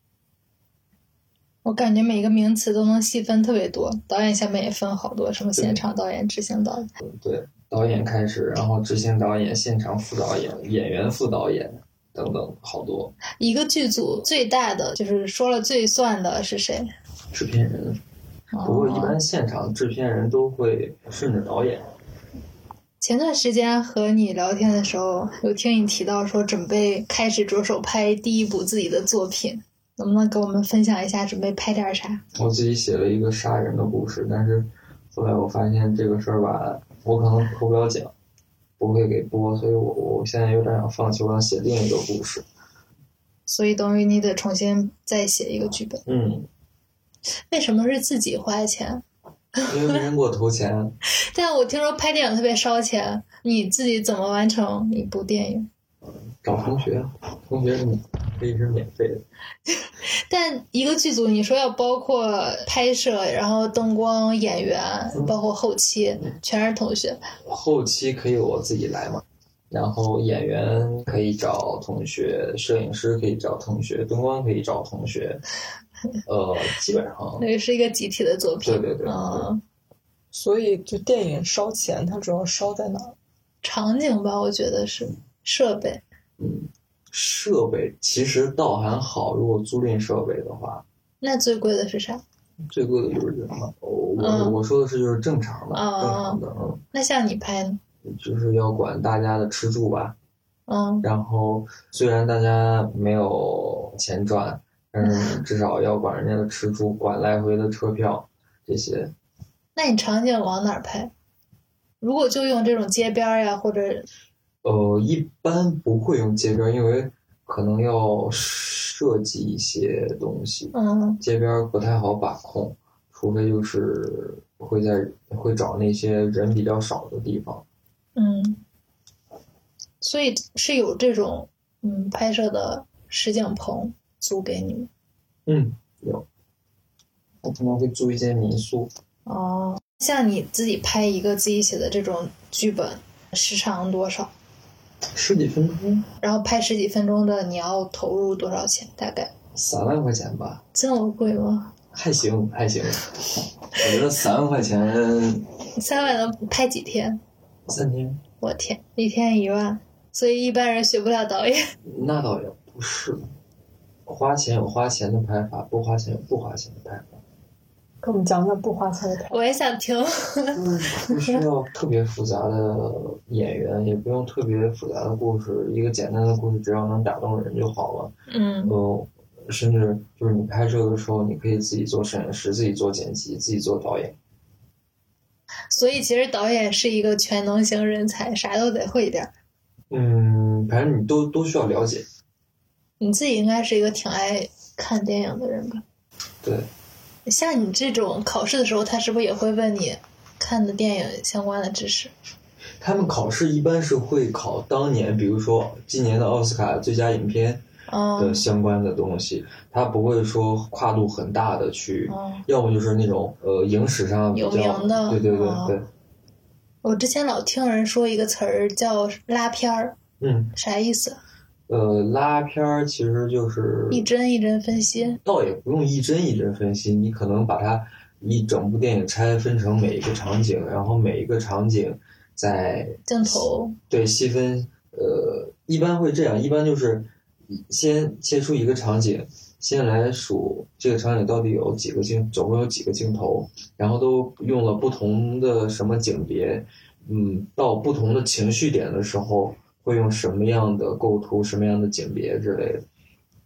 我感觉每个名词都能细分特别多，导演下面也分好多，什么现场导演、执行导演。对，导演开始，然后执行导演、现场副导演、演员副导演等等，好多一个剧组最大的就是说了最算的是谁？制片人。不哦过一般现场制片人都会顺着导演。前段时间和你聊天的时候，有听你提到说准备开始着手拍第一部自己的作品，能不能给我们分享一下准备拍点啥？我自己写了一个杀人的故事，但是后来我发现这个事儿吧，我可能口不了讲，不会给播，所以我我现在有点想放弃，我想写另一个故事。所以等于你得重新再写一个剧本。嗯，为什么是自己花钱？因为没人给我投钱，但我听说拍电影特别烧钱，你自己怎么完成一部电影？找同学，同学是你可以是免费的。但一个剧组，你说要包括拍摄，然后灯光、演员，嗯包括后期，全是同学。后期可以我自己来嘛，然后演员可以找同学，摄影师可以找同学，灯光可以找同 学，呃，基本上那个是一个集体的作品，对对对嗯，所以就电影烧钱，它主要烧在哪儿？场景吧，我觉得是设备，设备其实倒还好。如果租赁设备的话，那最贵的是啥？最贵的就是人嘛。我我嗯我说的是就是正常的，嗯正常的，嗯，那像你拍呢？就是要管大家的吃住吧。嗯，然后虽然大家没有钱赚，但 是至少要管人家的吃住，管来回的车票这些。那你场景往哪儿拍？如果就用这种街边儿呀，或者呃，一般不会用街边儿，因为可能要设计一些东西，嗯街边儿不太好把控，除非就是会在会找那些人比较少的地方。嗯，所以是有这种嗯拍摄的实景棚租给你们嗯，有，我可能会租一些民宿。哦，像你自己拍一个自己写的这种剧本，时长多少？十几分钟，然后拍十几分钟的，你要投入多少钱？大概三万块钱吧，这么贵吗？还行还行。我觉得三万块钱三万能拍几天？三天，我天，一天一万，所以一般人学不了导演。 那倒也不是。花钱有花钱的拍法，不花钱有不花钱的拍法。给我们讲讲不花钱的拍。我也想听，嗯不 需要特别复杂的演员，也不用特别复杂的故事，一个简单的故事只要能打动人就好了。嗯嗯，甚至就是你拍摄的时候，你可以自己做摄影师，自己做剪辑，自己做导演。所以其实导演是一个全能型人才，啥都得会点儿。嗯，反正你都都需要了解。你自己应该是一个挺爱看电影的人吧？对，像你这种考试的时候，他是不是也会问你看的电影相关的知识？他们考试一般是会考当年，比如说今年的奥斯卡最佳影片的嗯相关的东西，他不会说跨度很大的去，嗯，要么就是那种呃影史上比有较名的对对对嗯对，我之前老听人说一个词儿叫“拉片儿嗯。”，啥意思？呃，拉片儿其实就是，一帧一帧分析。倒也不用一帧一帧分析，你可能把它一整部电影拆分成每一个场景，然后每一个场景再镜头，对细分，呃，一般会这样，一般就是先切出一个场景，先来数这个场景到底有几个镜，总共有几个镜头，然后都用了不同的什么景别，嗯，到不同的情绪点的时候，会用什么样的构图、什么样的景别之类的。